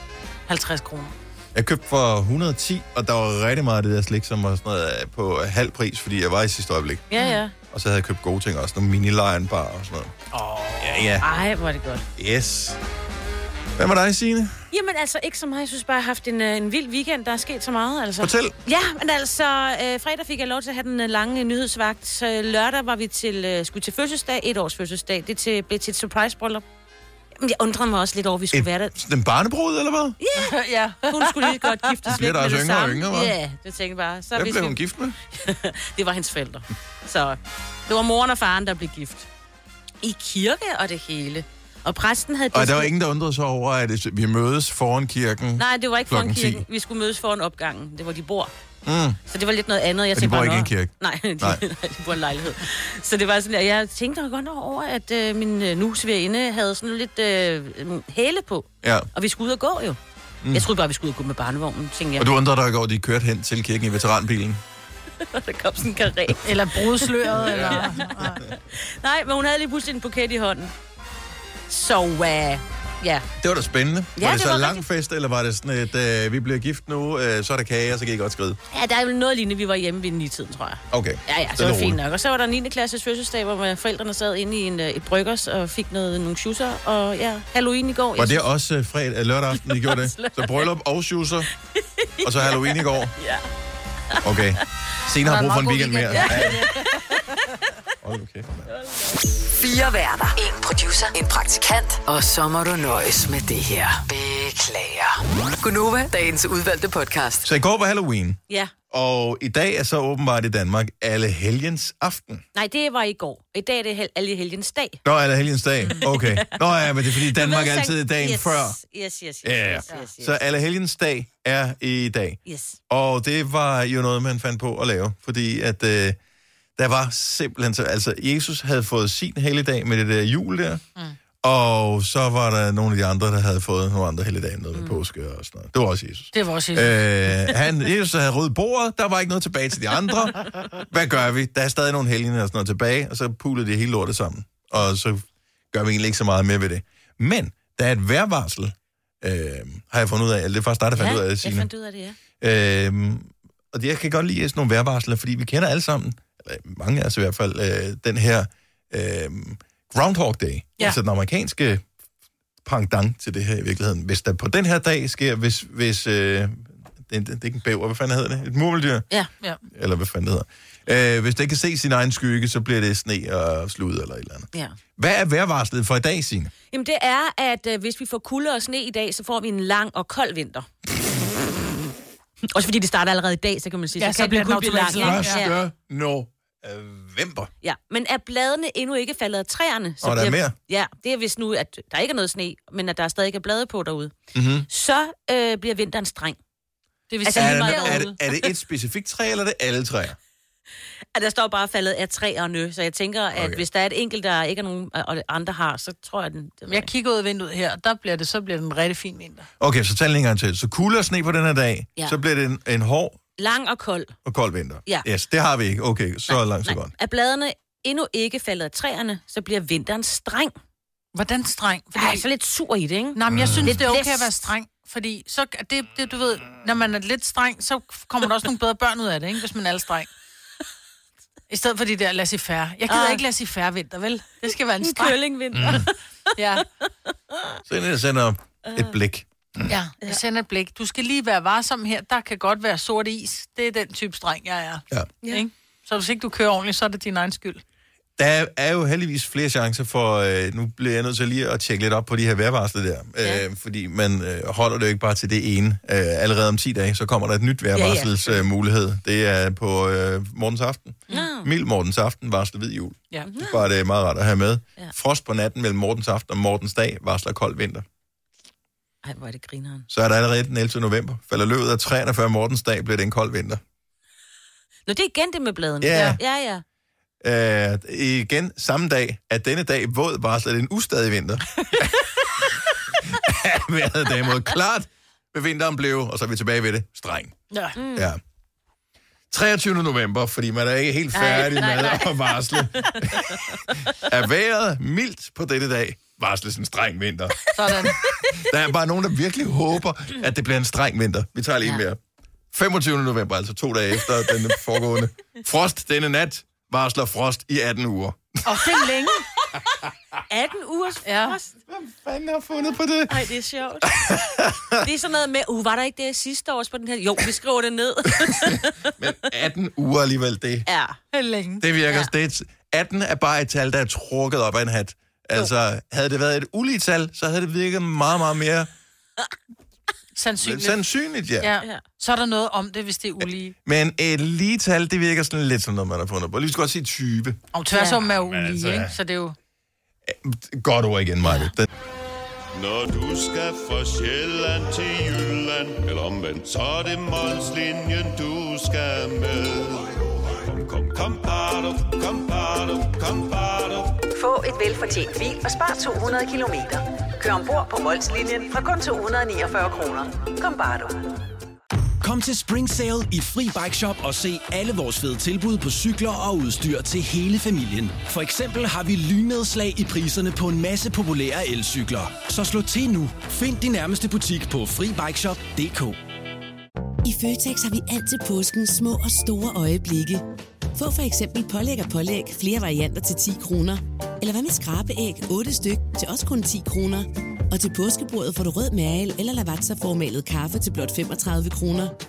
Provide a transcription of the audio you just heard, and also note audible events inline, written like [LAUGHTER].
50 kroner. Jeg købte for 110, og der var rigtig meget af det der slik, som var sådan noget øh, på halv pris, fordi jeg var i sidste øjeblik. Ja, ja. Og så havde jeg købt gode ting også, nogle mini bar og sådan noget. Oh. Ja, ja. Ej, hvor er det godt. Yes. Hvad med dig, Signe? Jamen altså, ikke så meget. Jeg synes bare, jeg har haft en, øh, en vild weekend. Der er sket så meget, altså. Fortæl. Ja, men altså, øh, fredag fik jeg lov til at have den øh, lange øh, nyhedsvagt. Så øh, lørdag var vi til, øh, skulle til fødselsdag, et års fødselsdag. Det til, blev til et surprise-bryllup. Jamen, jeg undrede mig også lidt over, at vi skulle være der. Et, den barnebrud, eller hvad? Yeah. [LAUGHS] ja. Hun skulle lige godt giftes bliver væk der med også det yngre og samme. yngre, hva'? Ja, det tænkte jeg bare. Så Hvem hvis blev vi- hun gift med? [LAUGHS] det var hans forældre. Så det var moren og faren, der blev gift. I kirke og det hele. Og præsten havde... Og der var disket- ingen, der undrede sig over, at det- vi mødes foran kirken. Nej, det var ikke foran Klokken kirken. Vi skulle mødes foran opgangen. Det var de bor. Mm. Så det var lidt noget andet. Jeg de tænkte bor bare, ikke i en "Nå." kirke? Nej, [LAUGHS] de, Nej. nej. de bor i en lejlighed. Så det var sådan, at jeg tænkte da godt over, at øh, min øh, nu svigerinde havde sådan lidt øh, hæle på. Ja. Og vi skulle ud og gå jo. Mm. Jeg troede bare, vi skulle ud og gå med barnevognen, tænkte Og jeg. du undrede dig ikke over, at de kørte hen til kirken i veteranbilen. Der kom sådan en karret. Eller [LAUGHS] brudsløret, eller... Nej. Nej, men hun havde lige pludselig en buket i hånden. Så øh, ja, Det var da spændende. Ja, var det, det så var en lang rigtig- fest, eller var det sådan et, øh, vi bliver gift nu, øh, så er der kage, og så kan I godt skride? Ja, der er vel noget lignende, vi var hjemme ved 9-tiden, tror jeg. Okay. Ja, ja, så Stille var og det fint roligt. nok. Og så var der 9. klasses fødselsdag, hvor øh, forældrene sad inde i en, øh, et bryggers og fik noget, nogle schusser. Og ja, Halloween i går. Var Jeg det også øh, fredag, øh, lørdag aften, I gjorde det? Så bryllup og schusser, og så Halloween i går? Ja. Okay. Senere har brug for en meget weekend god mere. weekend, Ja. [LAUGHS] Hold nu kæft, mand. Fire værter. En producer. En praktikant. Og så må du nøjes med det her. Beklager. Gunova, dagens udvalgte podcast. Så i går var Halloween, Ja. og i dag er så åbenbart i Danmark alle helgens aften. Nej, det var i går. I dag er det hel- alle helgens dag. Nå, alle helgens dag. Mm. [LAUGHS] Okay. Nå ja, men det er fordi Danmark Du er ved, så- altid dagen yes, før. Yes, yes, yes, Ja, ja. yes, yes, yes. Så alle helgens dag er i dag. yes. Og det var jo noget, man fandt på at lave, fordi at øh, der var simpelthen... Så, altså, Jesus havde fået sin helligdag med det der jul der, mm. og så var der nogle af de andre, der havde fået nogle andre helligdage, noget med mm. påske og sådan noget. Det var også Jesus. Det var også helt... Øh, han, Jesus havde ryddet bordet, der var ikke noget tilbage til de andre. Hvad gør vi? Der er stadig nogle helgener og sådan noget tilbage, og så pulede de hele lortet sammen. Og så gør vi egentlig ikke så meget mere ved det. Men der er et vejrvarsel, øh, har jeg fundet ud af, eller det er faktisk dig, der fandt ja, ud af det, jeg Signe. fandt ud af det, ja. Øhm, og det, jeg kan godt lide sådan nogle vejrvarsler, fordi vi kender alle sammen, eller mange af os i hvert fald, øh, den her øh, Groundhog Day. Ja. Ja. Altså den amerikanske pangdang til det her i virkeligheden. Hvis der på den her dag sker, hvis... hvis øh, det, det, det er ikke en bæver, hvad fanden hedder det? Et murmeldyr? Ja. Ja. Eller hvad fanden det hedder? Øh, hvis det ikke kan se sin egen skygge, så bliver det sne og slud eller et eller andet. ja. Hvad er vejrvarslet for i dag, Signe? Jamen, det er, at øh, hvis vi får kulde og sne i dag, så får vi en lang og kold vinter. Også fordi det starter allerede i dag, så kan man sige, Ja, så kan bliver kun den blive automatisk lang, lang, ikke? ja. Ja. november. Ja, men er bladene endnu ikke faldet af træerne? Så Og der er bliver- mere? Ja, det er vist nu, at der ikke er noget sne, men at der stadig ikke er blade på derude. Mm-hmm. Så øh, bliver vinteren streng. Det vil altså, sige, Er, lige altså, meget det, er, derude. det, er det et specifikt træ, eller er det alle træer? At der står bare faldet af træerne, så jeg tænker, at Okay. hvis der er et enkelt, der ikke er nogen, øh, og andre har, så tror jeg, den... Det ved jeg ikke. kigger ud af vinduet her, og der bliver det, så bliver det en rigtig fin vinter. Okay, så tag den en gang til. Så kulde og sne på den her dag, ja. Ja. så bliver det en, en hård Lang og kold. og kold vinter. Ja. Yes, det har vi ikke. Okay, så nej, langt så godt. Er bladene endnu ikke faldet af træerne, så bliver vinteren streng. Hvordan streng? Fordi... Ej, så lidt sur i det, ikke? Nej, men Mm. jeg synes, Lidt det er okay blæst. at være streng. Fordi så, er det, det, du ved, når man er lidt streng, så kommer der også nogle bedre børn ud af det, ikke? hvis man er lidt streng. I stedet for de der laissez færre. Jeg gider Ah. ikke laissez færre vinter, vel? Det skal være en En streng. køllingvinter. Mm. Ja. Så jeg sender et blik. ja, jeg sender et blik. Du skal lige være varsom her. Der kan godt være sort is. Det er den type streng, jeg er. Ja. Ja. Ikke? Så hvis ikke du kører ordentligt, så er det din egen skyld. Der er jo heldigvis flere chancer for, øh, nu bliver jeg nødt til lige at tjekke lidt op på de her vejrvarsler der, ja. Ja. øh, fordi man øh, holder det jo ikke bare til det ene. Øh, allerede om 10 dage, så kommer der et nyt vejrvarselsmulighed. Ja, ja. øh, mulighed. det er på øh, morgens aften. Nå. Mild morgens aften varsler hvid jul. Ja. Mm. Det er bare det er meget rart at have med. Ja. Ja. Frost på natten mellem morgens aften og morgens dag varsler kold vinter. Ej, hvor er det grineren. så er der allerede den 11. november. Falder løbet af træerne før Mortens dag, bliver det en kold vinter. Nå, det er igen det med bladene. Ja. Ja, ja. Øh, igen, samme dag, at denne dag våd varsler en ustadig vinter. [LAUGHS] Vejret derimod klart, ved vinteren blev, og så er vi tilbage ved det, streng. Ja. Mm. Ja. 23. november, fordi man er ikke helt færdig nej, med nej. at varsle. er vejret mildt på denne dag, varsles en streng vinter. Sådan. Der er bare nogen, der virkelig håber, at det bliver en streng vinter. Vi tager lige en mere. 25. november, altså to dage efter den foregående. Frost denne nat varsler frost i 18 uger. Og det er længe. 18 ugers Ja. frost. Hvem fanden har fundet på det? Nej, det er sjovt. det er sådan noget med, uh, var der ikke det sidste års på den her? Jo, vi skriver det [LAUGHS] ned. Men 18 uger alligevel, det, ja. Det er længe. det virker ja. det. er- 18 er bare et tal, der er trukket op af en hat. Altså, havde det været et ulige tal, så havde det virket meget, meget mere Sandsynligt. sandsynligt, ja. ja. Ja. Så er der noget om det, hvis det er ulige. Men et lige tal, det virker sådan lidt som noget, man har fundet på. Lige så godt sige 20. Og tværs om er jo Men altså, ulige, ja. ikke? Så det er jo... Godt ord igen, Maja. Den Når du skal fra Sjælland til Jylland, eller omvendt, så er det Molslinjen, du skal med. Kom, kom, kom, bado, kom, bado, kom, bado. Få et velfortjent bil og spar 200 kilometer. Kør ombord på Molslinjen fra kun 249 kroner. Kom bare du. Kom til Spring Sale i Fri Bike Shop og se alle vores fede tilbud på cykler og udstyr til hele familien. For eksempel har vi lynedslag i priserne på en masse populære elcykler. Så slå til nu. Find din nærmeste butik på FriBikeShop.dk. I Føtex har vi alt til påsken små og store øjeblikke. Få for eksempel pålæg og pålæg flere varianter til 10 kroner. Eller hvad med skrabeæg 8 styk til også kun 10 kroner. Og til påskebordet får du rød mal eller lavatserformalet kaffe til blot 35 kroner.